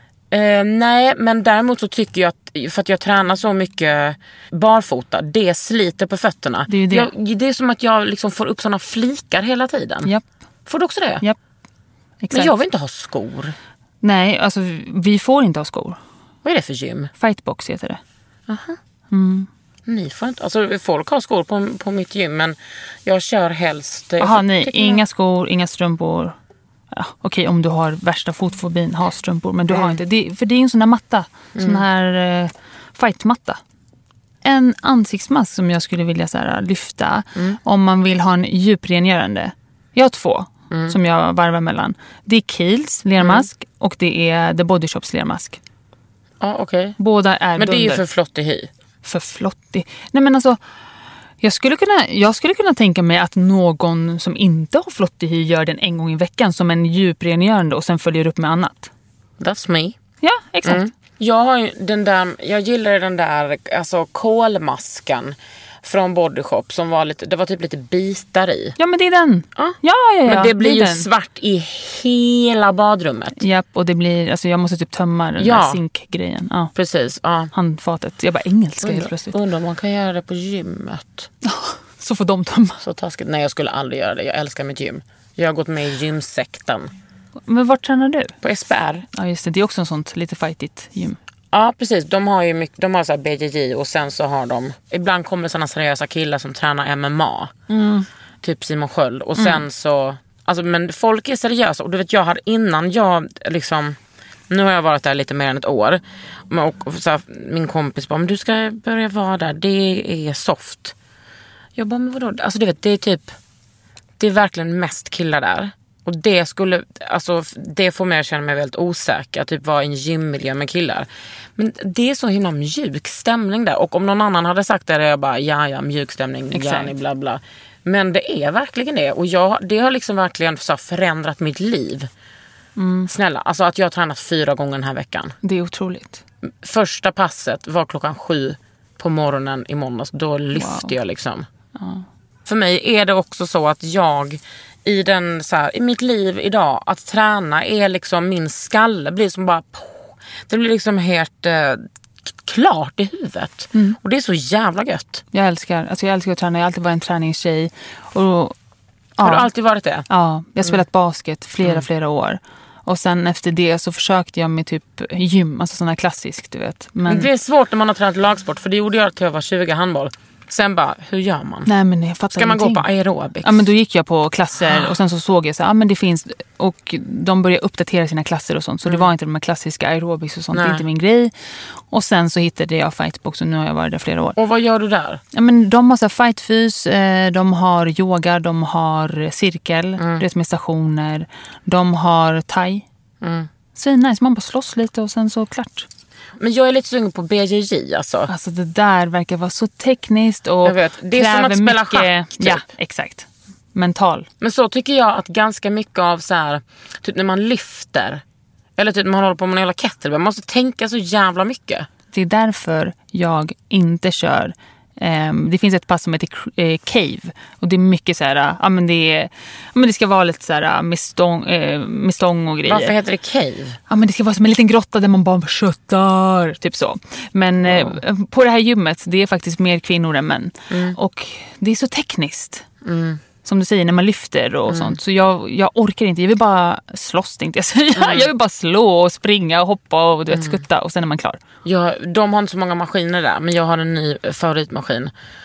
Eh, nej, men däremot så tycker jag att för att jag tränar så mycket barfota, det sliter på fötterna. Det är ju det. Jag, det är som att jag liksom får upp såna flikar hela tiden. Japp, Får du också det? japp. Exakt. men Mm. jag vill inte ha skor. Nej, alltså vi får inte ha skor. Vad är det för gym? Fightbox heter det. Ni får inte, alltså folk har skor på, på mitt gym men jag kör helst... eh, Jaha, jag nej. tycker- Inga skor, inga strumpor. Ja, Okej, om du har värsta fotfobin, ha strumpor. Men du Mm. har inte. Det, för det är ju en sån där matta. Sån här eh, fightmatta. En ansiktsmask som jag skulle vilja så här, eh, lyfta Mm. om man vill ha en djuprengörande. Jag har två Mm. som jag varvar mellan. Det är Kiehl's lermask och det är The Body Shops lermask. Ja, okej. Båda är Men det är ju dunder för flottig hy. för flottig. Nej men alltså, jag skulle, kunna, jag skulle kunna tänka mig att någon som inte har flottig hy gör den en gång i veckan som en djuprengörande och sen följer upp med annat. That's me. Ja, exakt. Mm. Jag, har ju den där, jag gillar den där alltså, kolmasken från Body Shop som var lite, det var typ lite bitar i. Ja men det är den. Ja. Ja, ja, ja. Men det blir är ju den. svart i hela badrummet. Japp, och det blir, alltså jag måste typ tömma den Ja. där zinkgrejen. Ja, Precis, ja. handfatet. Jag bara engelska helt plötsligt. Undrar om man kan göra det på gymmet. Så får de tömma. Så taskigt. Nej jag skulle aldrig göra det. Jag älskar mitt gym. Jag har gått med i gymsekten. Men vart tränar du? På SPR. Ja just det, det är också en sånt lite fightigt gym. Ja precis, de har ju mycket, de har så här BJJ och sen så har de, ibland kommer det sådana seriösa killar som tränar MMA. Typ Simon Sköld och sen så, alltså men folk är seriösa och du vet jag hade innan jag liksom nu har jag varit där lite mer än ett år. Men- Och och så här, min kompis bara, men du ska börja vara där, det är soft. Jag bara, men vadå? Alltså du vet, det är typ, det är verkligen mest killar där. Och det skulle, alltså f- det får mig att känna mig väldigt osäker, typ vara i en gymmiljö med killar. Men det är så himla mjuk stämning där och om någon annan hade sagt det hade jag bara, ja ja mjuk stämning, Exakt. gärna bla bla. Men det är verkligen det och jag, det har liksom verkligen så här förändrat mitt liv. Snälla, alltså att jag har tränat fyra gånger den här veckan. Det är otroligt. Första passet var klockan sju på morgonen i måndags. Då lyfte jag liksom. För mig är det också så att jag i, den, så här, i mitt liv idag, att träna är liksom min skalle blir som bara... Det blir liksom helt eh, klart i huvudet. Mm. Och det är så jävla gött. Jag älskar, alltså jag älskar att träna. Jag har alltid varit en träningstjej. Och, ja. Har du alltid varit det? Ja, Mm. jag har spelat basket flera, flera år. Och sen efter det så försökte jag med typ gym, alltså sån här klassisk du vet. Men, Det är svårt när man har tränat lagsport för det gjorde jag till jag var 20 handboll. Sen bara, hur gör man? nej men jag fattar Ska man gå ingenting. på aerobics? Ja men då gick jag på klasser och sen så såg jag så här, ah, men det finns och de började uppdatera sina klasser och sånt. Så det var inte de här klassiska aerobics och sånt, det Mm. Nej. är inte min grej. Och sen så hittade jag fightbox och nu har jag varit där flera år. Och vad gör du där? Ja, men de har så här fightfys, eh, de har yoga, de har cirkel, du vet med Mm. stationer. De har thai. Mm. Svinnice, man bara slåss lite och sen så klart. Men jag är lite sugen på BJJ alltså. Alltså det där verkar vara så tekniskt och Jag vet. Det är som kräver att spela mycket, schack, typ. Ja, exakt. Mental. Men så tycker jag att ganska mycket av så här, typ när man lyfter eller typ när man håller på med en jävla kettlebell. Man måste tänka så jävla mycket. Det är därför jag inte kör. ehm, det finns ett pass som heter cr- eh, Cave. Och det är mycket så här, ah, ja men det, är, ja, men det ska vara lite så här ah, med stång, eh, med stång och grejer. Varför heter det cave? ja, men det ska vara som en liten grotta där man bara köttar. Typ så. Men eh, på det här gymmet, det är faktiskt mer kvinnor än män. Och det är så tekniskt. Som du säger, när man lyfter och sånt. Så jag, jag orkar inte. Jag vill bara slåss tänkte jag säga. Jag vill bara slå och springa och hoppa och du vet, skutta. Och sen är man klar. Jag, de har inte så många maskiner där men jag har en ny favoritmaskin.